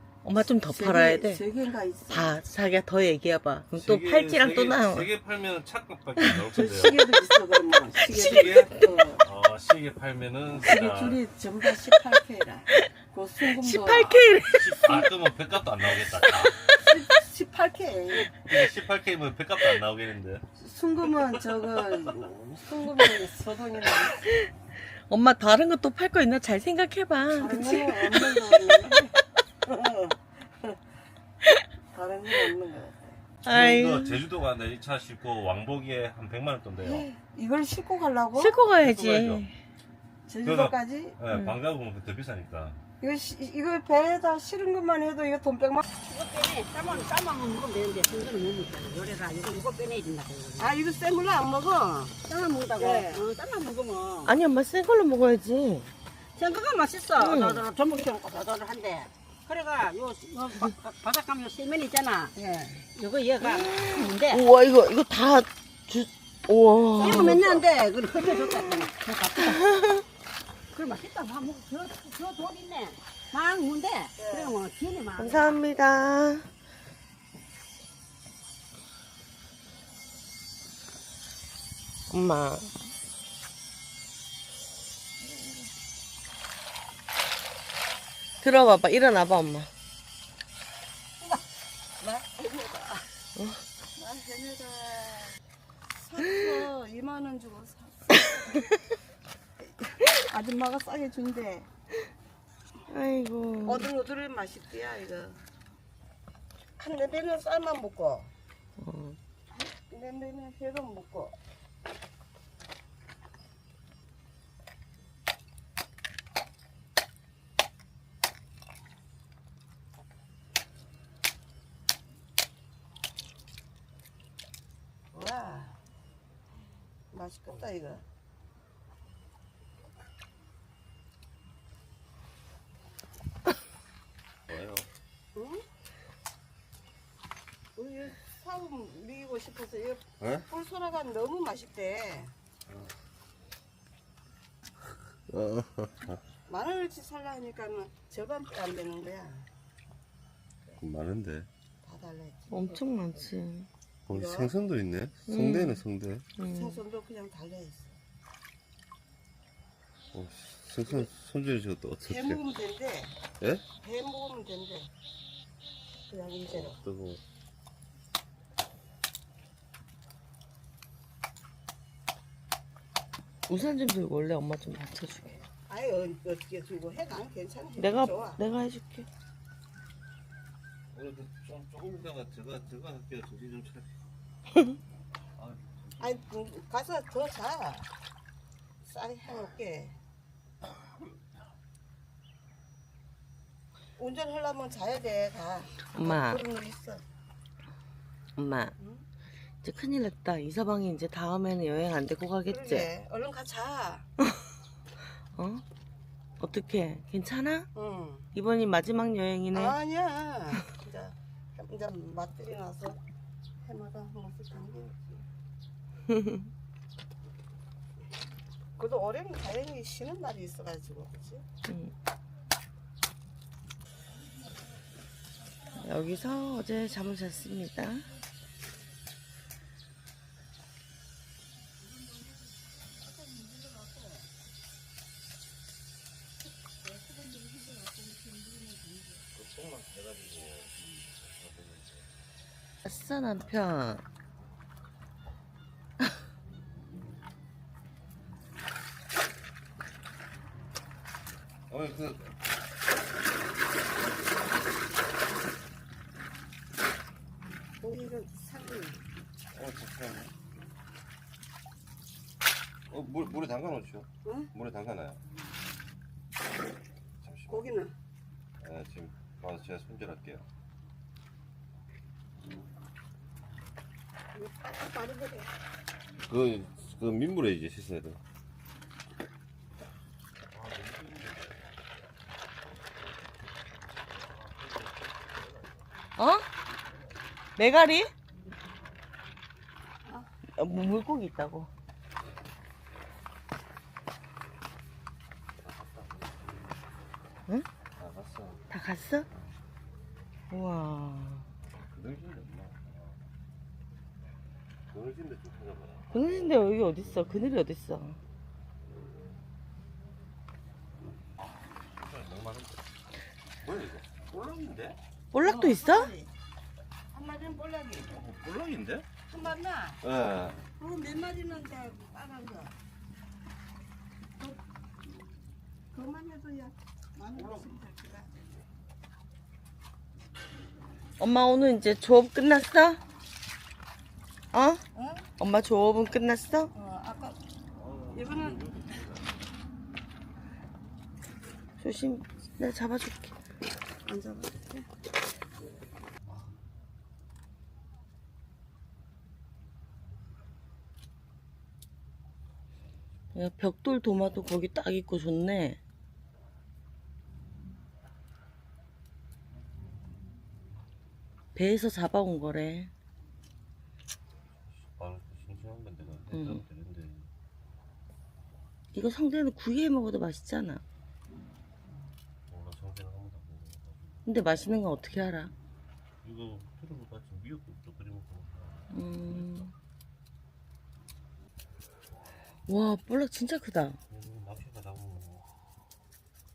엄마 좀더세 팔아야 개- 돼. 세 개가 있어. 다 자기가 더 얘기해봐. 그럼 또 세 개- 팔찌랑 세 또 개- 나와. 세개 팔면 착각밖에 안 나올 저 건데요. 시계도 있어 그러면 시계 시계? 어, 어 시계 팔면은 시계 진짜 줄이 전부 다 18K라. 그 순금도 18K를 18 끄면 백값도 안 나오겠다. 18K. 18K면 백값도 안 나오겠는데. 순금은 저거 순금이 서동이나 엄마 다른 거또팔거 있나 잘 생각해봐. 다른 그치? 거는 없는 거 같네. 다른 건 없는 거 같아. 아이 이거 제주도 가는데 이차 싣고 왕복에 한 100만 원 돈대요. 이걸 싣고 가려고? 싣고 싣고 가야지. 가야죠. 제주도까지? 네, 방가보면 더 비싸니까. 이거 시- 이거 배에다 실은 것만 해도 이거 돈 백만. 이거 빼내. 쌈만 쌈만 먹으면 되는데 생선은 못 먹잖아. 요래가 이거 이거 빼내야 된다고. 아 이거 센 걸로 안 먹어. 쌈만 먹다고. 네. 어, 쌈만 먹으면. 아니 엄마 센 걸로 먹어야지. 생각가 맛있어. 응. 너도 전복처럼 꼬들꼬들한데. 그래가 요, 요 바, 바, 가면 요 세면 있잖아. 예. 요거 얘가 뭔데? 우와 이거 이거 다 주. 우와. 이거 맨날 안 돼. 그걸 흘려줬다. 그래 맛있다. 막. 저, 저돈 있네. 막 뭔데? 그래 뭐 기운이 막. 감사합니다. 엄마. 들어봐봐. 일어나봐, 엄마. 샀어. 2만 원 주고 샀어. 아줌마가 싸게 준대. 아이고. 오들오들해 맛있대야 이거. 한 내배는 쌀만 먹고, 어. 내배는 회도 먹고. 와, 맛있겠다 이거. 뭐예요? 우리 사업 미기고 싶어서 이거 에? 꿀소라가 너무 맛있대. 만 원어치 살라 하니까는 절반밖에 안 되는 거야. 많은데. 다 달라 했지. 엄청 많지. 어, 이거? 생선도 있네. 성대네 성대. 응. 생선도 그냥 달라 했어. 어, 생선 손질해 주셨다 어떻게? 배 먹으면 된대. 예? 배 먹으면 된대. 그냥 이제로. 뜨고. 우산 좀 들고 원래 엄마 좀 받쳐주게. 아예 어, 어떻게 주고 해가 괜찮아. 내가 좋아. 내가 해줄게. 오늘 좀 조금 있다가 제가 제가 할게요. 정신 좀 차려. 아니 음, 가서 더 자. 쌀 해놓게. 운전하려면 자야 돼 다. 엄마. 그런 거 있어. 엄마. 이제 큰일 났다. 이 서방이 이제 다음에는 여행 안 데리고 가겠지? 그러게. 얼른 가자. 어? 어떻게? 괜찮아? 응. 이번이 마지막 여행이네. 아니야. 이제 이제 맛들이 나서 해마다 한 번씩 다니겠지. 그래도 올해는 다행히 쉬는 날이 있어가지고 그렇지? 응. 여기서 어제 잠을 잤습니다. 아싸 남편. 어, 그 고기를 사고 어, 잠깐만. 어, 물 물에 담가 놓죠. 응? 물에 담가 놔요. 잠시만. 고기는 네, 지금 와서 제가 손질할게요. 빠르게 돼. 그, 그 민물에 이제 씻어야 돼. 어? 메가리? 어, 뭐 물고기 있다고. 다 갔어? 우와. 그늘진데 엄마. 그늘진데 좀 찾아봐라. 그늘인데 여기 어딨어? 그늘이 어딨어? 뭐야 이거? 볼락인데? 볼락도 있어? 한 마리는 볼락이. 어, 볼락인데? 한 마리나? 예. 그럼 몇 마리는 다 빨간 거. 그, 그만 해도. 엄마 오늘 이제 조업 끝났어? 어? 어? 엄마 조업은 끝났어? 어, 아까 이거는 조심. 내가 잡아줄게. 안 잡아줄게. 야, 벽돌 도마도 거기 딱 있고 좋네. 배에서 잡아온 거래. 아, 싱싱한 건데 나 응. 내가 되는데 이거 성대는 구이해 먹어도 맛있잖아. 몰라 성대는 한 번도 안 먹어가지고 근데 맛있는 건 어떻게 알아? 이거 트러블 같이 미역국도 끓여 먹고 음. 와, 볼락 진짜 크다. 음, 낚시가